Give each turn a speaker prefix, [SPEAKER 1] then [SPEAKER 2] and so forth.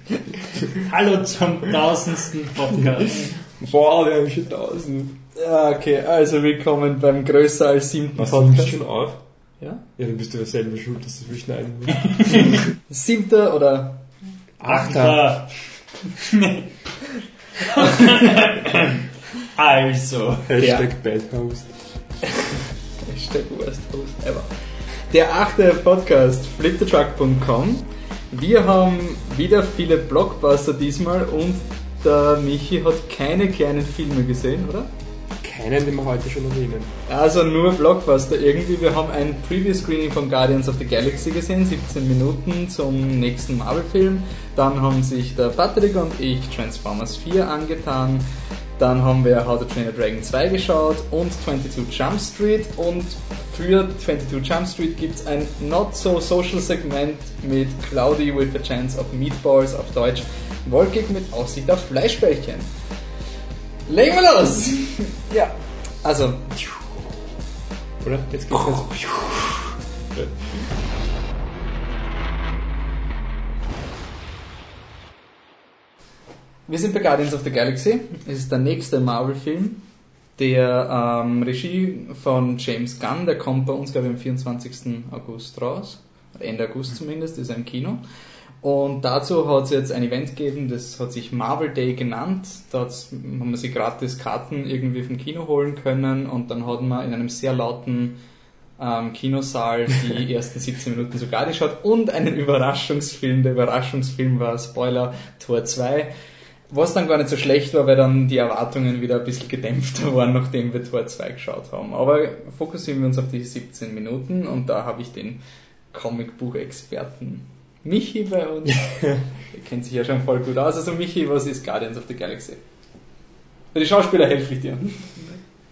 [SPEAKER 1] Hallo zum tausendsten Podcast.
[SPEAKER 2] Boah, wir haben schon tausend.
[SPEAKER 3] Ja, okay, also willkommen beim größer als siebten
[SPEAKER 2] Was, du nimmst
[SPEAKER 3] Podcast.
[SPEAKER 2] schon auf?
[SPEAKER 3] Ja?
[SPEAKER 2] Ja, dann bist du ja selber schuld, dass du es schneiden musst.
[SPEAKER 3] Siebter oder
[SPEAKER 1] Achter. also.
[SPEAKER 2] Hashtag Bad Host.
[SPEAKER 3] Hashtag worst host ever. Der achte Podcast, fliptetruck.com. Wir haben wieder viele Blockbuster diesmal und der Michi hat keine kleinen Filme gesehen, oder?
[SPEAKER 2] Keinen, den wir heute schon erwähnen.
[SPEAKER 3] Also nur Blockbuster irgendwie. Wir haben ein Preview-Screening von Guardians of the Galaxy gesehen, 17 Minuten zum nächsten Marvel-Film. Dann haben sich der Patrick und ich Transformers 4 angetan. Dann haben wir How to Train a Dragon 2 geschaut und 22 Jump Street. Und für 22 Jump Street gibt es ein Not-So-Social-Segment mit Cloudy with a Chance of Meatballs auf Deutsch. Wolkig mit Aussicht auf Fleischbällchen. Legen wir los! ja, also
[SPEAKER 2] Oder? Jetzt geht's los.
[SPEAKER 3] Wir sind bei Guardians of the Galaxy. Es ist der nächste Marvel-Film. Der ähm, Regie von James Gunn, der kommt bei uns, glaube ich, am 24. August raus. Ende August zumindest, ist er im Kino. Und dazu hat es jetzt ein Event gegeben, das hat sich Marvel Day genannt. Da haben wir sich gratis Karten irgendwie vom Kino holen können und dann hat man in einem sehr lauten ähm, Kinosaal die ersten 17 Minuten sogar geschaut und einen Überraschungsfilm. Der Überraschungsfilm war Spoiler Tor 2. Was dann gar nicht so schlecht war, weil dann die Erwartungen wieder ein bisschen gedämpfter waren, nachdem wir Tor 2 geschaut haben. Aber fokussieren wir uns auf die 17 Minuten und da habe ich den Comicbuch-Experten Michi bei uns. Der kennt sich ja schon voll gut aus. Also Michi, was ist Guardians of the Galaxy? Für die Schauspieler helfe ich dir.